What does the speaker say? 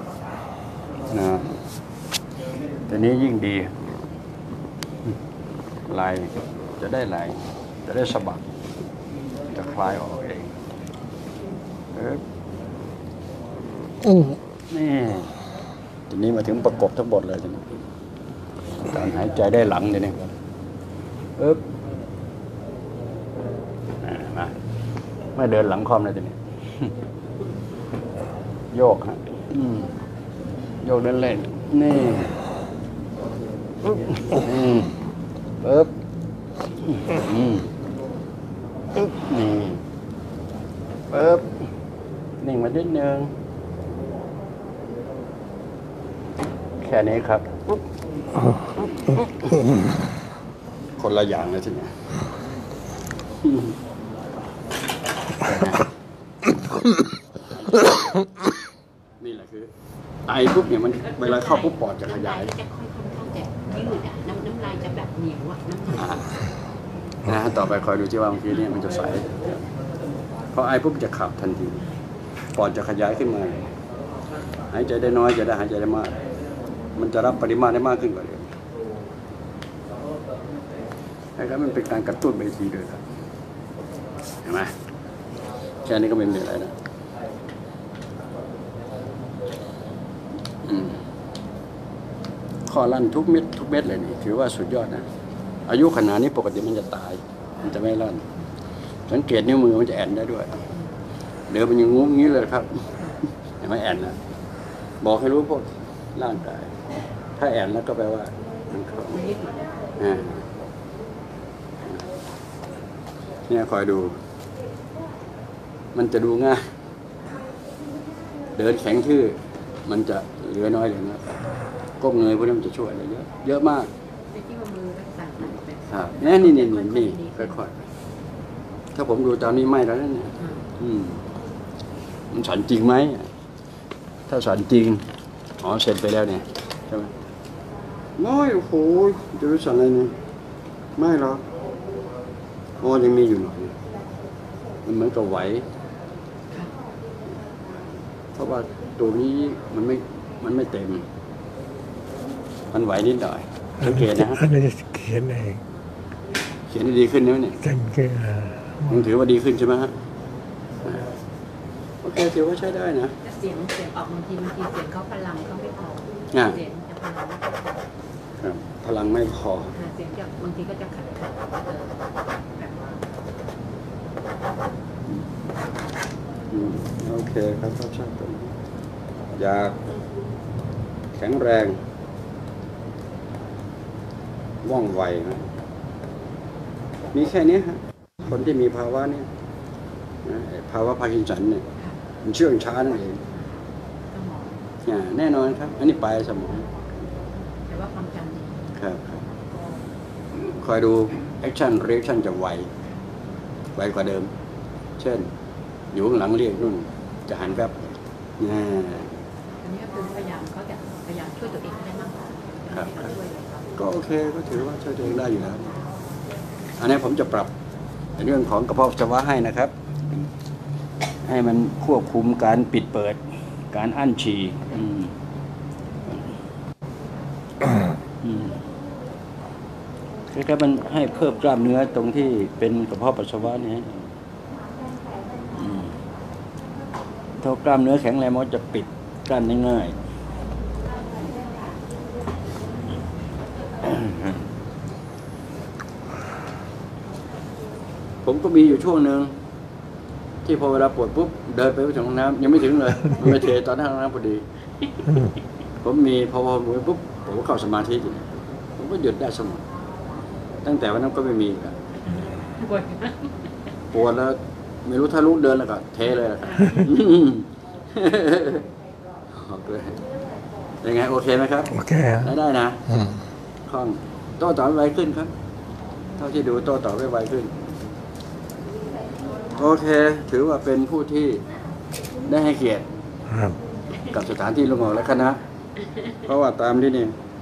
นะแต่นี้ยิ่งดี ลายจะได้ลาย จะได้สะบัดจะคลายออกเองเออนี่ทีนี้มาถึงประกบทั้งหมดเลยทีนี้การหายใจได้หลังทีนี้อึ๊บอ่ามาไม่เดินหลังคอมเลยทีนี้ โยกฮะ อืม โยกเดินเล่นนี่อึ๊บอืมปึ๊บอืมอึ๊บนี่ปึ๊บนิ่งมานิดนึง แค่นี้ครับ คนละอย่างเลยทีเนี้ยนี่แหละคือ ไอปุ๊บเนี่ยมันเวลาเข้าปุ๊บปอดจะขยายน้ำลจะค่อยค่อนข้างจะยืดอะน้ำน้ำลายจะแบบเหนียวอะน้ำลายอ่านะต่อไปคอยดูที่ว่าบางทีเนี่ยมันจะใสพอไอปุ๊บจะขับทันทีปอดจะขยายขึ้นมาหายใจได้น้อยจะได้หายใจได้มาก มันจะรับปริมาณได้มากขึ้นกว่าเดิมนะครับมันเป็นการกระตุ้นไปอีกทีเลยครับเห็นไหมแค่นี้ก็ไม่มีอะไรนะอืม ข้อลั่นทุกเม็ดทุกเม็ดเลยนี่ถือว่าสุดยอดนะ อายุขนาดนี้ปกติมันจะตาย มันจะไม่ลั่น สังเกตนิ้วมือมันจะแอนได้ด้วยเดี๋ยวมันยังงุ้งงี้เลยครับเห็นไหมแอนนะบอกให้รู้พวกร่างกาย ถ้าแอนแล้วก็แปลว่ามันเข้าเนี่ยคอยดู มันจะดูง่าย เดินแข็งทื่อ มันจะเหลือน้อยเหลือน้อยก้มเงยพวกนี้มันจะช่วยอะไรเยอะเยอะมากแต่ที่ว่ามือรักษาหายไปครับนี่นี่นี่นี่นี่ค่อยถ้าผมดูตอนนี้ไม่แล้วนะเนี่ยอ่าอืมมันสั่นจริงไหมถ้าสั่นจริงอ๋อเสร็จไปแล้วเนี่ยใช่ไหมไม่โอ้โหจะรู้สั่นอะไรเนี่ยไม่หรอกอ๋อยังมีอยู่หน่อยมันเหมือนกับไหวค่ะ เพราะว่าตัวนี้มันไม่มันไม่เต็ม มันไหวนิดหน่อยสังเกตนะฮะอันนี้เขียนเองเขียนได้ดีขึ้นแล้วเนี่ยจังเกอยังถือว่าดีขึ้นใช่ไหมฮะอ่าโอเคถือว่าใช้ได้นะแต่เสียงเสียงออกบางทีบางทีเสียงเขาพลังเขาไม่พออ่าเสียงจะพลังไม่พอครับพลังไม่พอค่ะเสียงจะบางทีก็จะขัดขัดเออแบบ อืม โอเคครับครับชอบตรงนี้อยากแข็งแรงว่องไวนะมีแค่เนี้ยฮะคนที่มีภาวะเนี้ยนะไอ้ภาวะพาร์กินสันเนี่ยค่ะมันเชื่องช้านั่นเองสมองอ่าแน่นอนครับ อันนี้ปลายสมองแต่ว่าความจำดีครับครับคอยดูแอคชั่นเรียกชั่นจะไวไวกว่าเดิม เช่น อยู่ข้างหลังเรียกนู่น จะหันแป๊บน่าอันนี้ก็คือพยายามเขาจะพยายามช่วยตัวเองให้ได้มากกว่าครับเขาช่วยเลยครับก็โอเคก็ถือว่าช่วยตัวเองได้อยู่แล้วอันนี้ผมจะปรับในเรื่องของกระเพาะปัสสาวะให้นะครับ ให้มันควบคุมการปิดเปิด การอั้นฉี่อืมอืมคือมันให้เพิ่มกล้ามเนื้อตรงที่เป็นกระเพาะปัสสาวะเนี่ยอืม ถ้ากล้ามเนื้อแข็งแรงมันก็จะปิดกลั้นได้ง่ายผมก็มีอยู่ช่วงหนึ่งที่พอเวลาปวดปุ๊บเดินไปไปถึงห้องน้ำยังไม่ถึงเลยมันไม่เทตอนหน้าห้องน้ำพอดี ผมมีพอพอปวดปุ๊บผมก็เข้าสมาธิอยู่ผมก็หยุดได้เสมอตั้งแต่วันนั้นก็ไม่มีอีกอะบ่อยมากปวดแล้ว ไม่รู้ถ้าลุกเดินแล้วก็เทเลยละครับออกเลยยังไงโอเคไหมครับ โอเคได้ได้นะอืมคล่องโต้ตอบไวขึ้นครับ เท่าที่ดูโต้ตอบไวขึ้น โอเค ถือว่าเป็นผู้ที่ได้ให้เกียรติครับกับสถานที่ลุงหอและคณะ เพราะว่าตามที่นี่